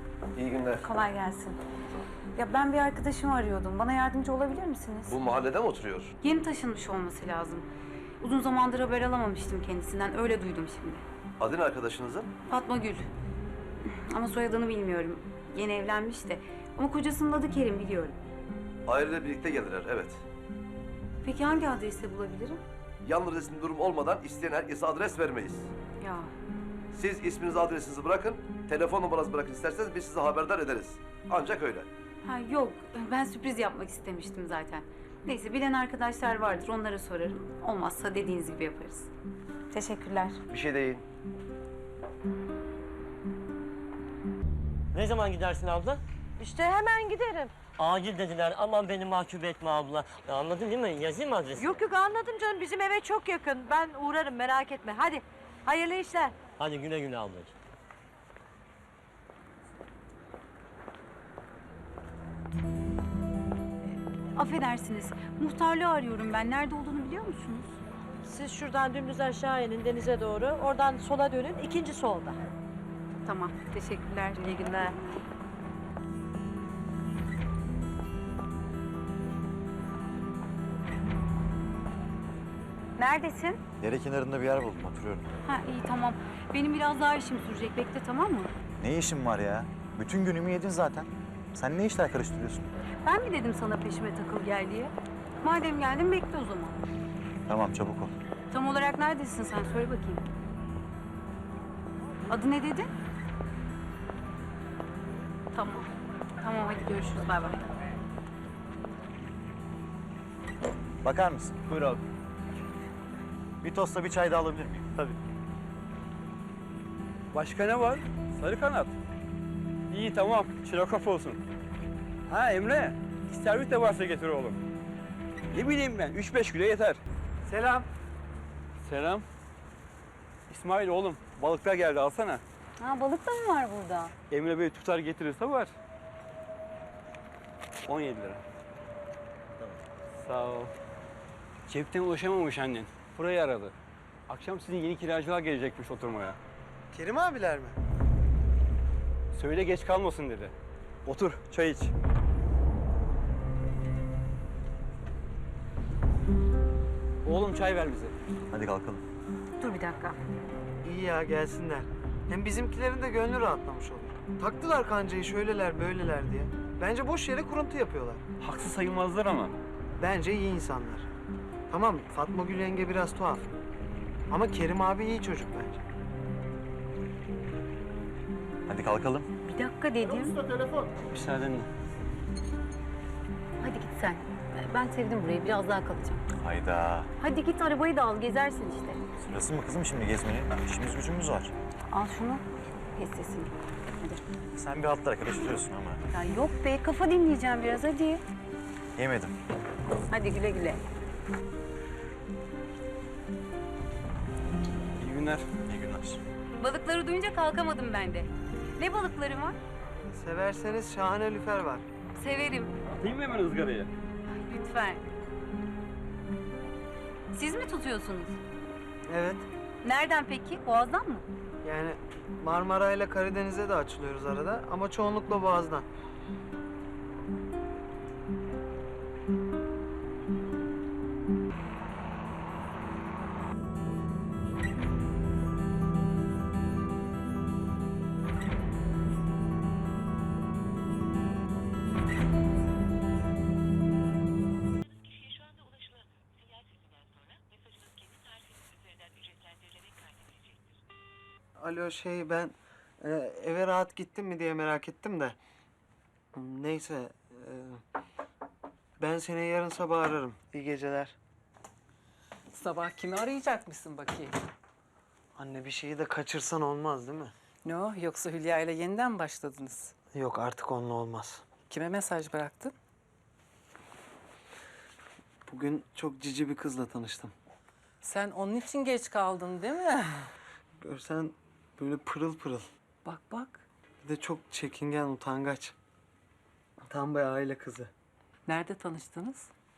İyi günler. Kolay gelsin. Ya ben bir arkadaşımı arıyordum. Bana yardımcı olabilir misiniz? Bu mahallede mi oturuyor? Yeni taşınmış olması lazım. Uzun zamandır haber alamamıştım kendisinden. Öyle duydum şimdi. Adı ne arkadaşınızın? Fatma Gül. Ama soyadını bilmiyorum. Yeni evlenmiş de. Ama kocasının adı Kerim biliyorum. Ailede birlikte gelirler, evet. Peki hangi adreste bulabilirim? Yalnız resim durum olmadan isteyen herkese adres vermeyiz. Ya Siz isminizi, adresinizi bırakın, telefon numaranızı bırakın isterseniz biz sizi haberdar ederiz. Ancak öyle. ha yok. Ben sürpriz yapmak istemiştim zaten. Neyse bilen arkadaşlar vardır. Onlara sorarım. Olmazsa dediğiniz gibi yaparız. Teşekkürler. Bir şey değil. Ne zaman gidersin abla? İşte hemen giderim. Acil dediler. Aman beni mahcup etme abla. Ya anladın değil mi? Yazayım mı adresi? Yok yok anladım canım bizim eve çok yakın. Ben uğrarım merak etme. Hadi hayırlı işler. Hadi güle güle ablacığım. Affedersiniz. Muhtarlığı arıyorum ben. Nerede olduğunu biliyor musunuz? Siz şuradan dümdüz aşağı inin denize doğru. Oradan sola dönün. ikinci solda. Tamam. Teşekkürler. İyi günler. Neredesin? Dere kenarında bir yer buldum, oturuyorum. Ha iyi tamam. Benim biraz daha işim sürecek. Bekle tamam mı? Ne işin var ya? Bütün günümü yedin zaten. Sen ne işler karıştırıyorsun? Ben mi dedim sana peşime takıl gel diye? Madem geldin bekle o zaman. Tamam, çabuk ol. Tam olarak neredesin sen? Söyle bakayım. Adı ne dedin? Tamam. Tamam hadi görüşürüz. Bay bay. Bakar mısın? Buyur abi. Bir tostla bir çay da alabilir miyim? Tabii. Başka ne var? Sarı kanat. İyi tamam. Çirakop olsun. Ha Emre. İstervit de varsa getir oğlum. Ne bileyim ben. 3-5 kilo yeter. Selam. Selam. İsmail oğlum. Balıklar geldi alsana. Ha balık da mı var burada? Emre Bey tutar getirirse var. 17 lira. Sağ ol. Cepten ulaşamamış annen. Burayı aradı. Akşam sizin yeni kiracılar gelecekmiş oturmaya. Kerim abiler mi? Söyle geç kalmasın dedi. Otur, çay iç. Oğlum çay ver bize. Hadi kalkalım. Dur bir dakika. İyi ya gelsinler. Hem bizimkilerin de gönlü rahatlamış olur. Taktılar kancayı şöyleler böyleler diye. Bence boş yere kuruntu yapıyorlar. Haksız sayılmazlar ama. Bence iyi insanlar. Tamam Fatma Gül yenge biraz tuhaf. Ama Kerim abi iyi çocuk bence. Hadi kalkalım. Bir dakika dedim. Müsaadenle. Hadi git sen. Ben sevdim burayı. Biraz daha kalacağım. Hayda. Hadi git arabayı da al. Gezersin işte. Sırası mı kızım şimdi gezmenin? İşimiz gücümüz var. Al şunu. Kes sesini. Hadi. Sen bir altlara karıştırıyorsun ama. Ya yok be. Kafa dinleyeceğim biraz. Hadi. Yemedim. Hadi güle güle. Günler. İyi günler. Balıkları duyunca kalkamadım ben de. Ne balıkları var? Severseniz şahane lüfer var. Severim. Atayım mı hemen ızgaraya? Ay, lütfen. Siz mi tutuyorsunuz? Evet. Nereden peki? Boğaz'dan mı? Yani Marmara ile Karadeniz'e de açılıyoruz arada ama çoğunlukla Boğaz'dan. Alo şey ben e, eve rahat gittim mi diye merak ettim de. Neyse. e, ben seni yarın sabah ararım. İyi geceler. Sabah kimi arayacakmışsın bakayım? Anne bir şeyi de kaçırsan olmaz değil mi? Ne o? Yoksa Hülya ile yeniden başladınız? Yok artık onunla olmaz. Kime mesaj bıraktın? Bugün çok cici bir kızla tanıştım. Sen onun için geç kaldın değil mi? Görsen böyle pırıl pırıl. Bak bak. Bir de çok çekingen, utangaç. Tam bir aile kızı. Nerede tanıştınız?